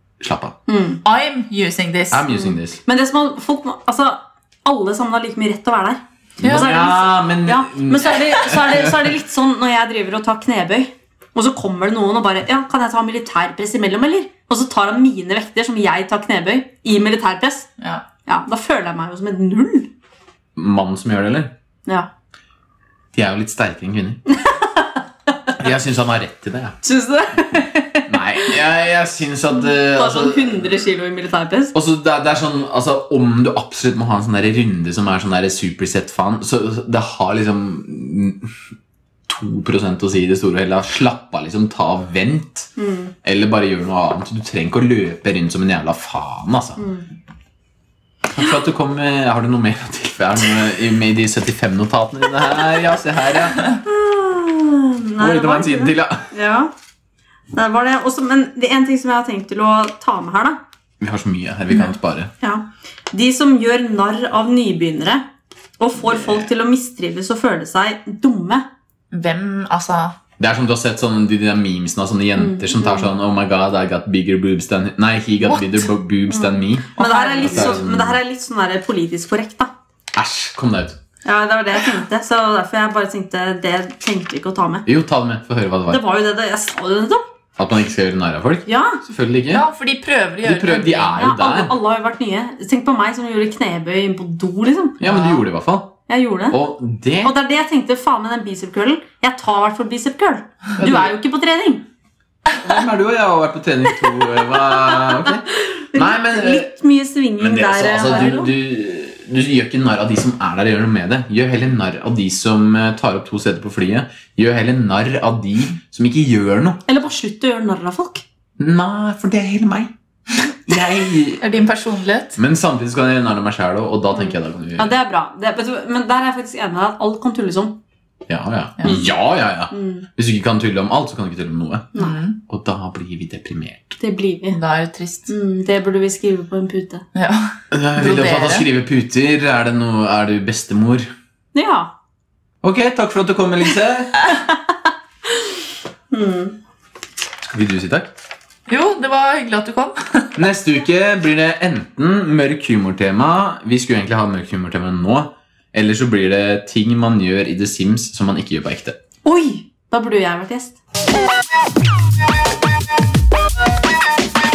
Slapp av. Mm. I'm using this. I'm using this. Men det som er, folk, må- altså, alle sammen har like mye rett til å være der. Ja. Og så er det litt- Ja, men, Ja, men så er, det, så, er det, så er det litt sånn når jeg driver og tar knebøy, og så kommer det noen og bare Ja, kan jeg ta militærpress imellom, eller? Og så tar han mine vekter, som jeg tar knebøy, i militærpress. Ja. Ja, Da føler jeg meg jo som et null. Mannen som gjør det, eller? Ja. De er jo litt sterkere enn kvinner. Jeg syns han har rett til det. jeg. Syns du det? Nei, jeg, jeg syns at eh, Bare altså, sånn 100 kilo i militærpress. Og så det, er- det er sånn, altså Om du absolutt må ha en sånn der runde som er sånn der superset-faen så, så Det har liksom mm, 2 å si i det store og hele. Slapp av, liksom. Ta og vent. Mm. Eller bare gjør noe annet. Du trenger ikke å løpe rundt som en jævla faen. altså Mm. Takk for at du kom med, Har du noe mer å tilføye? Er det noe i- med de 75 notatene dine her? Ja, se her, ja. Nei, Oi, det var en side til, ja. Ja. Det var det. Også, men det er en ting som jeg har tenkt til å ta med her, da. Vi har så mye her. Vi Mm. kan spare. Ja. De som gjør narr av nybegynnere og får folk til å mistrives og føle seg dumme. Hvem, altså Det er som du har sett sånn, de, de der memesene av sånne Mm, jenter som tar sånn Oh my god, I got bigger boobs than Nei, he got What? bigger bo- boobs than me. Men det her er litt, herregud. så, men det her er litt sånn der politisk korrekt, da. Æsj, kom deg ut. Ja, Det var det jeg tenkte, så derfor jeg bare tenkte det tenkte vi ikke å ta med. Jo, ta det med. Få høre hva det Det var. var jo det, det jeg sa jo det nettopp. At man ikke skal gjøre narr av folk? Ja, Selvfølgelig ikke. Ja, for de prøver å De, gjøre prøver, de er ja jo alle, der. alle har jo vært nye. Tenk på meg som gjorde knebøy inn på do, liksom. Ja, men de gjorde det i hvert fall. Jeg gjorde det. Og det Og det er det jeg tenkte. Faen med den bicep-curlen. Jeg tar i hvert fall bicep-curl. Du er jo ikke på trening. Hvem er du? Jeg har vært på trening to eh, hva? Ok. Nei, men eh, Litt mye svinging men det, der. altså, eh, altså, du, du, du gjør ikke narr av de som er der, og gjør noe med det. Gjør heller narr av de som eh, tar opp to seter på flyet. Gjør heller narr av de som ikke gjør noe. Eller bare slutt å gjøre narr av folk. Nei, for det er hele meg. Jeg Er din personlighet? Men samtidig skal jeg nærme meg sjæl òg, og da tenker jeg da kan du Ja, Det er bra. Det, vet du, men der er jeg faktisk enig med deg at alt kan tulles om. Ja, ja. ja, ja, ja. Mm. Hvis du ikke kan tulle om alt, så kan du ikke tulle om noe. Nei. Mm. Og da blir vi deprimert. Det blir vi. Da er det trist. Mm, det burde vi skrive på en pute. Ja. Jeg vil du at jeg Brodere. skriver puter? Er, det noe, er du bestemor? Ja. Ok, takk for at du kom, Elise. Skal ikke du si takk? Jo, det var hyggelig at du kom. Neste uke blir det enten mørk humortema Vi skulle egentlig ha mørk humortema nå. Eller så blir det ting man gjør i The Sims som man ikke gjør på ekte. Oi! Da burde jo jeg vært gjest.